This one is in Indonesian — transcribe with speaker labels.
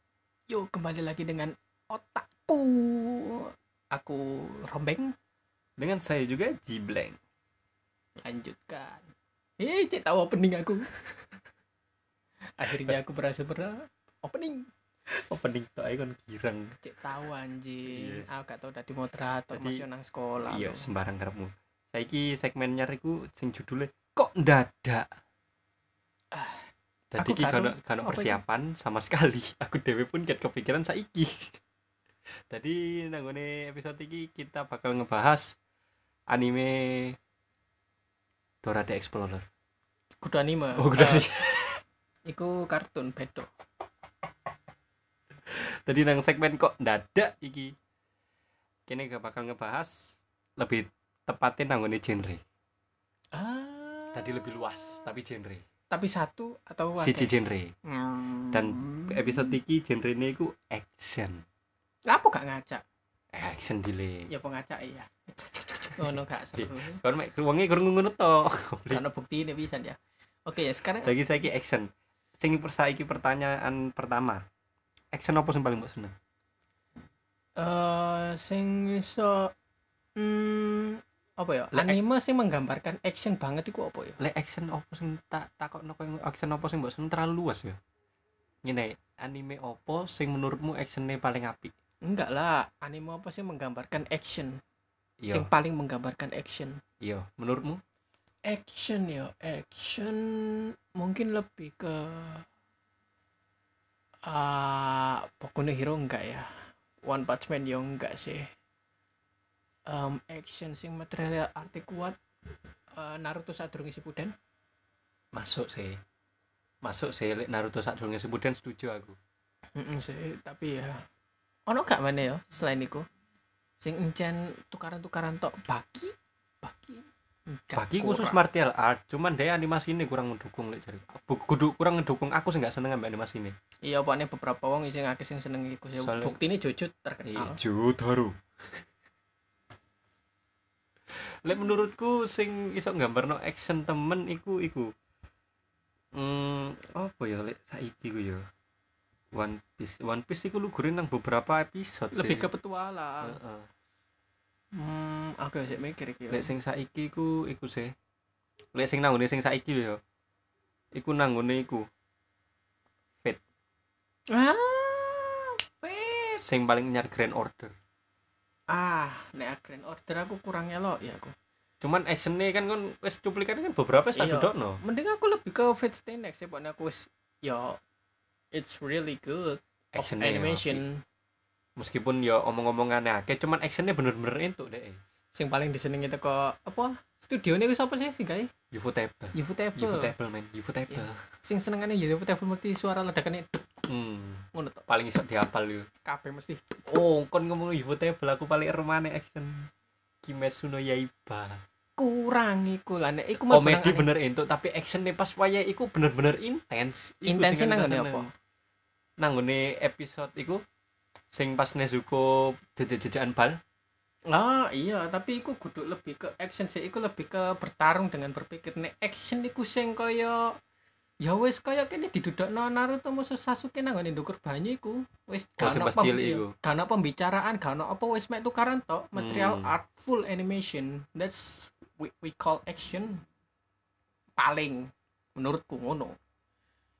Speaker 1: Yuk kembali lagi dengan otakku. Aku rombeng,
Speaker 2: dengan saya juga Jibleng
Speaker 1: lanjutkan. Eh, cek tahu opening aku. Akhirnya aku berhasil ber opening.
Speaker 2: opening tok ae kon girang
Speaker 1: Cek tahu anjing.
Speaker 2: Yes.
Speaker 1: Aku gak tahu tadi moderator
Speaker 2: Jadi-
Speaker 1: masih nang sekolah.
Speaker 2: iya sembarang karepmu saiki segmen nyariku sing judulnya kok ndadak
Speaker 1: Ah,
Speaker 2: Tadi
Speaker 1: aku
Speaker 2: ki
Speaker 1: karo-
Speaker 2: kano, kano
Speaker 1: apa
Speaker 2: persiapan sama sekali. Aku dewe pun ket kepikiran saiki. Tadi nanggone episode ini kita bakal ngebahas anime Dora the Explorer.
Speaker 1: Kudu anime.
Speaker 2: Oh, udah.
Speaker 1: Eh, iku kartun bedo.
Speaker 2: Tadi nang segmen kok dadak iki. Kini gak bakal ngebahas lebih tepatnya nanggone genre.
Speaker 1: Ah.
Speaker 2: Tadi lebih luas tapi genre.
Speaker 1: Tapi satu atau
Speaker 2: Siji
Speaker 1: akeh?
Speaker 2: genre.
Speaker 1: Hmm.
Speaker 2: Dan Episode iki genre ini ku action.
Speaker 1: Lah, apa gak ngacak?
Speaker 2: Eh, Action delay.
Speaker 1: Ya apa ngacak iya. Ngono gak seru.
Speaker 2: Kon mek wonge kurang ngono to.
Speaker 1: Karena bukti ini bisa ya. Oke, ya sekarang
Speaker 2: Lagi saya ki action. Sing persaiki pertanyaan pertama. Action apa sing paling mbok seneng?
Speaker 1: eh sing iso hmm, apa ya?
Speaker 2: Lek-
Speaker 1: anime sing menggambarkan action banget iku apa ya?
Speaker 2: Lek action apa sing tak takokno koyo action apa sing mbok seneng terlalu luas ya. Ngene, anime apa sing menurutmu actionnya paling apik?
Speaker 1: Enggak lah, anime apa sih menggambarkan action? Sing
Speaker 2: Iya,
Speaker 1: paling menggambarkan action.
Speaker 2: iya. Menurutmu?
Speaker 1: Action ya, action mungkin lebih ke ah pokoknya hero enggak ya. One Punch Man ya enggak sih. Em, action sing material arti kuat eh, Naruto saat durung isi puden
Speaker 2: Masuk sih. Masuk sih lek Naruto sadurunge Shippuden setuju aku.
Speaker 1: Mm sih, tapi ya ono gak mana ya selain iku sing encen tukaran-tukaran tok baki baki enggak
Speaker 2: Bagi khusus
Speaker 1: kurang.
Speaker 2: martial art, cuman dia animasi ini kurang mendukung lek jari. Bu- Kudu kurang ngedukung aku sih nggak seneng ambek animasi ini.
Speaker 1: iya pokoknya beberapa wong sing akeh sing seneng iku sih
Speaker 2: Soalnya- Iya.
Speaker 1: bukti ini jujur terkenal
Speaker 2: Ijo daru. Lek menurutku sing iso nggambarno action temen iku iku. Hmm, apa ya lek saiki ku ya. One Piece, One Piece iku lugurin nang beberapa episode.
Speaker 1: lebih
Speaker 2: sih.
Speaker 1: ke petualang
Speaker 2: Heeh.
Speaker 1: hmm aku sih mikir iki
Speaker 2: Lek sing saiki ku iku sih. Lek sing nanggone sing saiki ya. Iku nanggone iku
Speaker 1: ah wes.
Speaker 2: sing paling nyar Grand Order.
Speaker 1: ah nek grand order aku kurang elok ya aku
Speaker 2: Cuman actionnya kan kan wis cuplikan kan beberapa wis tak
Speaker 1: Iya.
Speaker 2: bedokno.
Speaker 1: mending aku lebih ke Fate Stay Next sih pokoknya aku wis yo it's really good of
Speaker 2: Actionnya ya,
Speaker 1: animation
Speaker 2: meskipun ya omong-omongannya akeh cuman actionnya bener-bener entuk deh
Speaker 1: sing paling disenengi teko apa studio ini wis apa sih sih guys
Speaker 2: Ufotable
Speaker 1: Ufotable
Speaker 2: Ufotable men Ufotable
Speaker 1: sing senengane ya Ufotable mesti suara ledakannya duk
Speaker 2: hmm.
Speaker 1: ngono to
Speaker 2: paling iso dihafal yo
Speaker 1: kabeh mesti
Speaker 2: oh kon ngomong Ufotable aku paling remane action Kimetsu no Yaiba
Speaker 1: kurang iku lah nek iku mah
Speaker 2: komedi
Speaker 1: benang-benang.
Speaker 2: bener entuk tapi actionnya pas waya iku bener-bener intens Iku
Speaker 1: Intense
Speaker 2: sing aku
Speaker 1: nang ngene
Speaker 2: seneng.
Speaker 1: apa?
Speaker 2: nang ngene episode iku sing pas Nezuko jejak-jejakan bal
Speaker 1: lah iya tapi iku kudu lebih ke action sih iku lebih ke bertarung dengan berpikir nek action iku sing kaya ya wis kaya kene didudukno Naruto musuh Sasuke nang ngene ndukur banyu iku wis
Speaker 2: Oh, sing
Speaker 1: ana
Speaker 2: pas
Speaker 1: pem-
Speaker 2: cilik
Speaker 1: iya,
Speaker 2: iku.
Speaker 1: gak ana pembicaraan gak ana apa wis mek tukaran tok material
Speaker 2: Hmm.
Speaker 1: artful animation that's we, we call action paling menurutku ngono